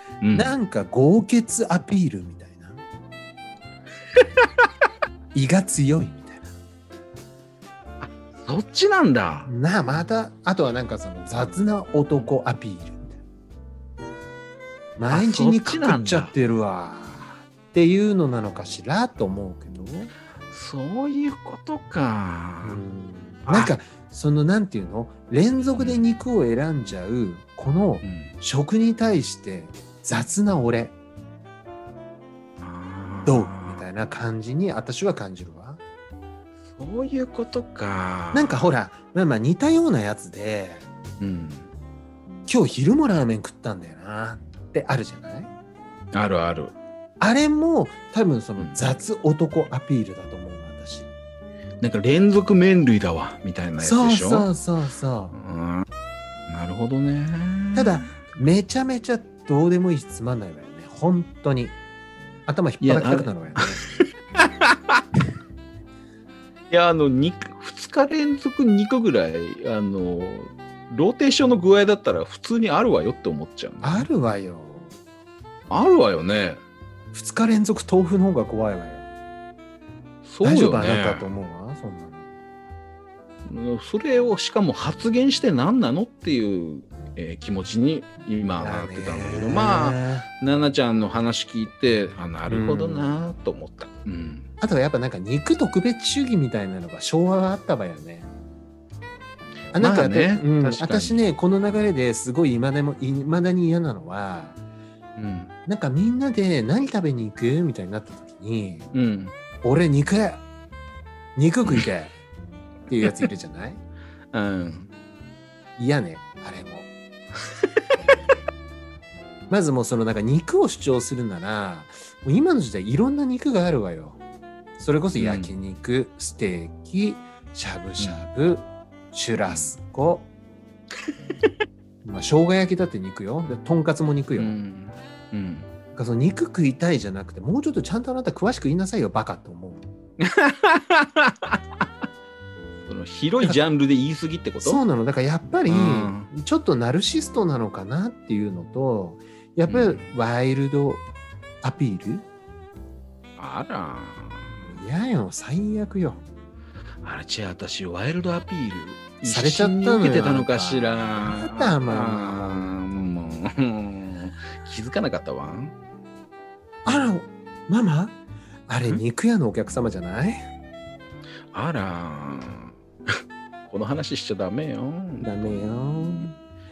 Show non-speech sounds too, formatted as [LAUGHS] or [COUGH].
うん。なんか豪傑アピールみたい [LAUGHS] な。胃が強いみたいそっちなんだ。な。なあ、また、あとはなんかその雑な男アピールみたいな。毎日に食っちゃってるわ。っていうのなのかしらと思うけど。そういうことか。うんなんか、そのなんていうの連続で肉を選んじゃう、このうん食に対して雑な俺、あーどうみたいな感じに私は感じるわ。そういうことか。なんかほら、まあまあ似たようなやつで、うん、今日昼もラーメン食ったんだよなってあるじゃないあるある。あれも多分その雑男アピールだと思うの私。なんか連続麺類だわみたいなやつそうでしょ。そうそうそう。うんなるほどね。ただ、めちゃめちゃどうでもいいしつまんないわよね。本当に。頭引っ張られたくなるわよね。いやあの肉二日連続肉ぐらいあのローテーションの具合だったら普通にあるわよって思っちゃう。あるわよ。あるわよね。 2日連続豆腐の方が怖いわよ。そう大丈夫よあなたね。と思うわ、そんなの。うんそれをしかも発言して何なのっていう、えー気持ちに今なってたんだけど、まあ。あ。奈々ちゃんの話聞いてあなるほどなと思った、うんあとはやっぱなんか肉特別主義みたいなのが昭和はあったわよね。あなんまあかねね、うん確かに私ねこの流れですごい今でも未だに嫌なのはうんなんかみんなで何食べに行くみたいになった時にうん、 「俺肉肉食いて」っていうやついるじゃ [LAUGHS] ないうん、嫌ねあれも。まずもうそのなんか肉を主張するならもう今の時代いろんな肉があるわよ。それこそ焼肉、ステーキしゃぶしゃぶ、シュラス [LAUGHS] コまあ生姜焼きだって肉よでとんかつも肉うよ、んうん、だからその肉食いたいじゃなくてもうちょっとちゃんとあなた詳しく言いなさいよバカと思うその広いジャンルで言い過ぎってことそうなのだからやっぱりうんちょっとナルシストなのかなっていうのとやっぱうりんワイルドアピールあらいやよ最悪よああれ、違う、私、ワイルドアピール、されちゃったのよ一瞬受けてたのかしら。あなたまああーもうもう気づかなかったわ。あら、ママあれ、ん肉屋のお客様じゃないあら、 [LAUGHS] この話しちゃダメよ。ダメよ。